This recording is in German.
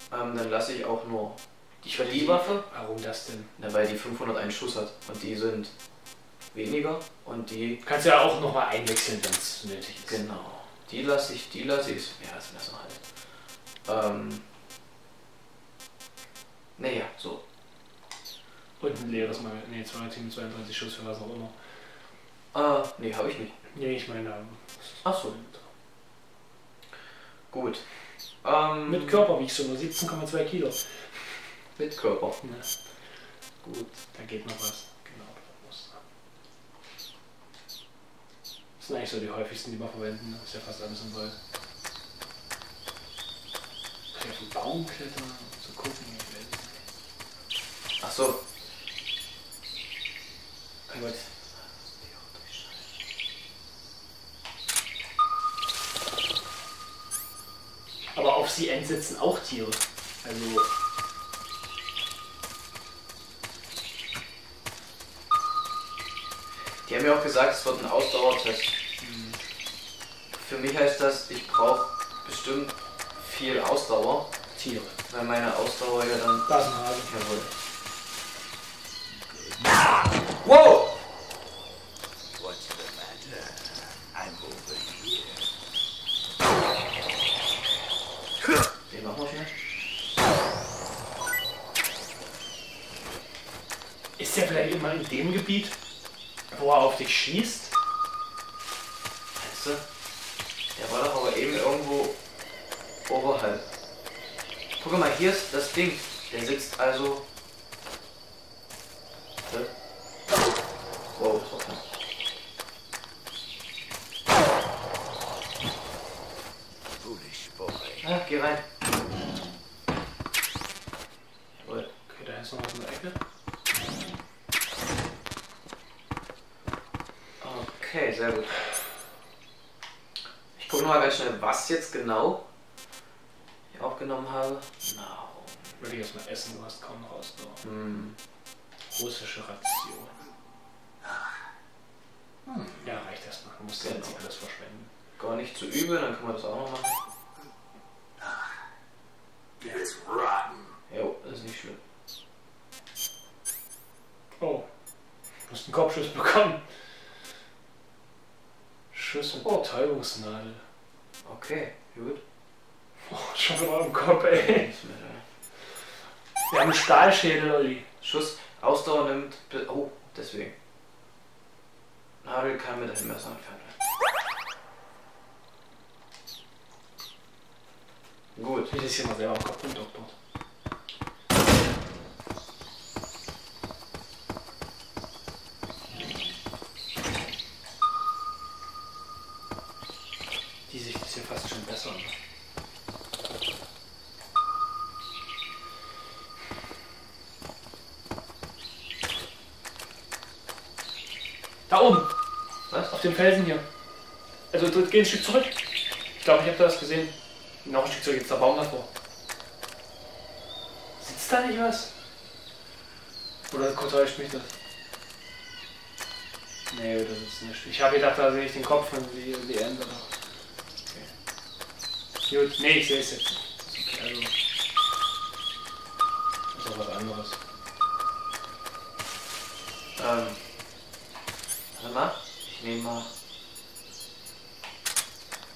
Ähm, dann lasse ich auch nur die Verliehwaffe, Warum das denn? na, weil die 501 Schuss hat. Und die sind weniger. Und die, Du kannst ja auch nochmal einwechseln, wenn es nötig ist. genau, die lasse ich, die lasse ich, ja, das Messer halt. Ähm, naja, so. Und ein leeres Mal. Ne, 232 Schuss für was auch immer. Äh, nee, habe ich nicht. Nee, ich meine, ähm, Ach so. Gut. Ähm, mit Körper wiegst du nur 17,2 Kilo. Mit Körper. Ja, Gut. da geht noch was. Genau. Das sind eigentlich so die häufigsten, die wir verwenden. ne? Ist ja fast alles im Wald. Kann ich auf den Baum klettern, um zu gucken. Ach so. Gut. Aber auf sie entsitzen auch Tiere. Also. Die haben mir auch gesagt, es wird ein Ausdauertest. Für mich heißt das, ich brauche bestimmt viel Ausdauer, Tiere. weil meine Ausdauer ja dann. Da ist ein Hase. Jawohl. Wow! What's the matter? I'm over here. Den machen wir schnell. Ist der vielleicht immer in dem Gebiet, wo er auf dich schießt? Weißt du? Der war doch aber eben irgendwo oberhalb. Guck mal, hier ist das Ding. Der sitzt also. Warte. Wow. Foolish boy. Ah, geh rein. Jawohl. Okay, da ist noch was in der Ecke. Okay, sehr gut. Ich gucke mal ganz schnell, was jetzt genau ich aufgenommen habe. Nahrung. Würde ich erstmal essen, du hast kaum noch Ausdauer. Hm. Russische Ration. Hm, ja, reicht erstmal. Du musst ja jetzt nicht alles verschwenden. Gar nicht zu übel, dann können wir das auch noch machen. It's rotten. Jo, das ist nicht schlimm. Oh, du hast einen Kopfschuss bekommen. Schuss mit Oh. Betäubungsnadel. Okay, gut. Oh, schon wieder im Kopf, ey. Wir haben einen Stahlschädel, Olli. Schuss, Ausdauer nimmt. Oh, deswegen. Nadel kann mit einem Messer entfernt werden. Gut. Ich ist hier mal selber am Kopf rumdoktort. Die Sicht ist hier fast schon besser. Ne? Da oben, Was? auf dem Felsen hier. Also geh ein Stück zurück. Ich glaube, ich habe das gesehen. Noch ein Stück zurück, jetzt der Baum davor. Sitzt da nicht was? Oder täuscht mich das? Nee, das ist nicht. Ich habe gedacht, da sehe ich den Kopf von die, die Ende. Okay. Gut, nee, ich sehe es jetzt. Okay, also. Ist auch was anderes. Ähm. Mal.